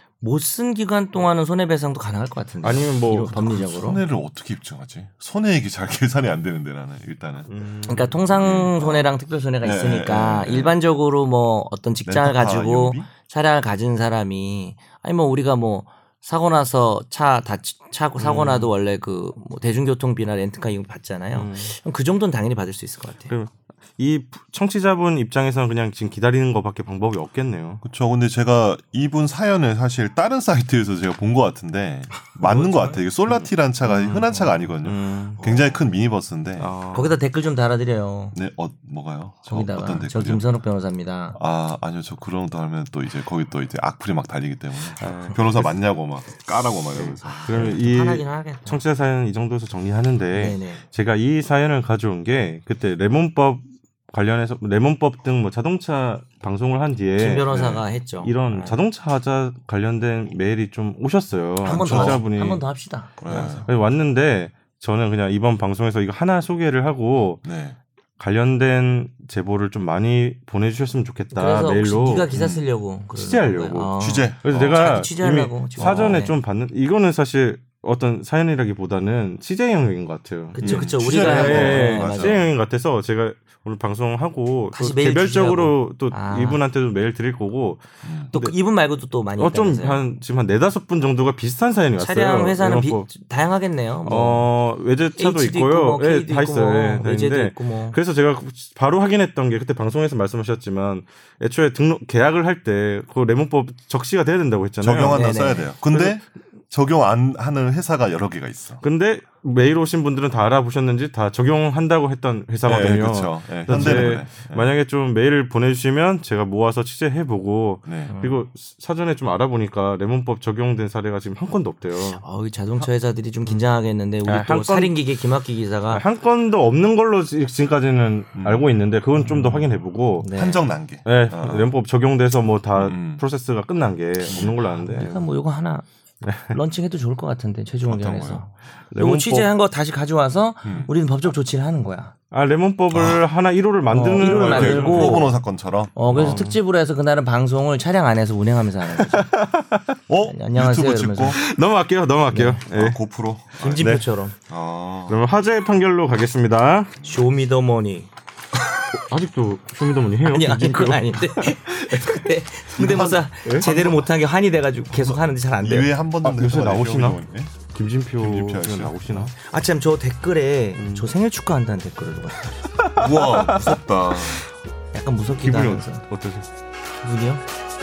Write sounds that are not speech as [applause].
못 쓴 기간 동안은 손해배상도 가능할 것 같은데. 아니면 뭐 음, 이런 법리적으로. [laughs] 손해를 어떻게 입증하지? 손해액이 잘 [laughs] 계산이 안 되는데 나는 일단은 음. 그러니까 통상 손해랑 특별 손해가 네, 있으니까 네, 네. 일반적으로 뭐 어떤 직장을 렌터카 가지고 이용비? 차량을 가진 사람이 아니 뭐 우리가 뭐 사고 나서 차 다치 차고 사고 나도 원래 그 뭐 대중교통비나 렌트카 이용 받잖아요. 음. 그럼 그 정도는 당연히 받을 수 있을 것 같아요. 그럼 이 청취자분 입장에서는 그냥 지금 기다리는 것밖에 방법이 없겠네요. 그렇죠. 근데 제가 이분 사연을 사실 다른 사이트에서 제가 본 것 [laughs] 같은데 맞는 것 같아요. 이게 솔라티라는 차가 흔한 차가 아니거든요. 음. 굉장히 큰 미니버스인데 아. 거기다 댓글 좀 달아드려요. 네, 어, 뭐가요? 저 거기다가 어떤 저 댓글이요? 김선욱 변호사입니다. 아, 아니요. 저 그런 것도 하면 또 이제 거기 또 이제 악플이 막 달리기 때문에 아, 네. 변호사 맞냐고 막 까라고 막 이러면서 그러면 이 화나긴 하겠다. 청취자 사연 이 정도에서 정리하는데 네네. 제가 이 사연을 가져온 게 그때 레몬법 관련해서 레몬법 등 뭐 자동차 방송을 한 김 뒤에 변호사가 했죠. 네. 이런 아. 자동차 하자 관련된 메일이 좀 오셨어요. 한번더 하- 청취자분이 한번 더 합시다. 네. 그래서 왔는데 저는 그냥 이번 방송에서 이거 하나 소개를 하고 네. 관련된 제보를 좀 많이 보내주셨으면 좋겠다 그래서 혹시 메일로. 음. 네가 기사 쓰려고 그러는 취재하려고. 거예요? 어. 취재. 그래서 어, 내가 자기 취재하려고 이미 지금. 사전에 어, 네. 좀 봤는 이거는 사실 어떤 사연이라기보다는 취재 영역인 것 같아요. 그쵸 음, 그쵸 취재를 우리가 뭐. 해야 예, 네, 예, 맞아요. 맞아요. 영인 같아서 제가 오늘 방송하고 또 다시 메일 개별적으로 또 아. 이분한테도 메일 드릴 거고 음. 또 근데- 이분 말고도 또 많이 네. 어 좀 있다면서요. 한 지금 한 네다섯 분 정도가 비슷한 사연이 왔어요. 차량 회사는 비, 그래갖고, 다양하겠네요. 뭐 어 외제차도 H도 있고요. 뭐 예, K도 다 있고 있어요. 예, 뭐 다 외제도 있는데 있고 뭐 그래서 제가 바로 확인했던 게 그때 방송에서 말씀하셨지만 애초에 등록 계약을 할 때 그 레몬법 적시가 돼야 된다고 했잖아요. 네네. 적용한다 써야 돼요. 근데 적용 안 하는 회사가 여러 개가 있어. 근데 메일 오신 분들은 다 알아보셨는지 다 적용한다고 했던 회사거든요. 네, 그렇죠. 네, 그래서 현대는 이제 그래. 네. 만약에 좀 메일을 보내주시면 제가 모아서 취재해보고 네. 그리고 스- 사전에 좀 알아보니까 레몬법 적용된 사례가 지금 한 건도 없대요. 어, 이 자동차 회사들이 좀 긴장하겠는데 우리 아, 또 한 건- 아, 살인기계 김학기 기사가 한 건도 없는 걸로 지- 지금까지는 음. 알고 있는데 그건 좀 더 확인해보고 네. 한정 난게. 네, 아. 레몬법 적용돼서 뭐 다 음. 네. 프로세스가 끝난 게 없는 걸로 아는데 그러니까 뭐 요거 하나 런칭해도 좋을 것 같은데 최종 어떤 의견에서 거요? 요거 네. 레몬법- 취재한 거 다시 가져와서 음. 우리는 법적 조치를 하는 거야. 아 레몬법을 하나 1호를 만드는 일호를 걸로 알고 만들고 있고. 프로보노 사건처럼. 어 그래서 특집으로 해서 그날은 방송을 차량 안에서 운행하면서 [laughs] 하는 거죠. 아, 어? 네, 안녕하세요, 유튜브 찍고 이러면서. 넘어갈게요 넘어갈게요 예. 아, 고프로. 김진표처럼 아, 그러면 화재 판결로 가겠습니다 쇼미더머니 아직도 쇼미더머니 해요? 아니 아니 요즘 그건 그거? 아닌데 그때 성대모사 제대로 못한 게 환이 돼가지고 계속 하는데 잘 안 이외에 돼요. 한 번도 아, 요새 나오시나? 네. 김진표 김진표 의원 아저씨. 나오시나? 아참 저 댓글에 저 생일 축하한다는 댓글을 누가 우와 무섭다. 약간 무섭기도 기분이 하면서 어떠- 어떠세요? 기분이요?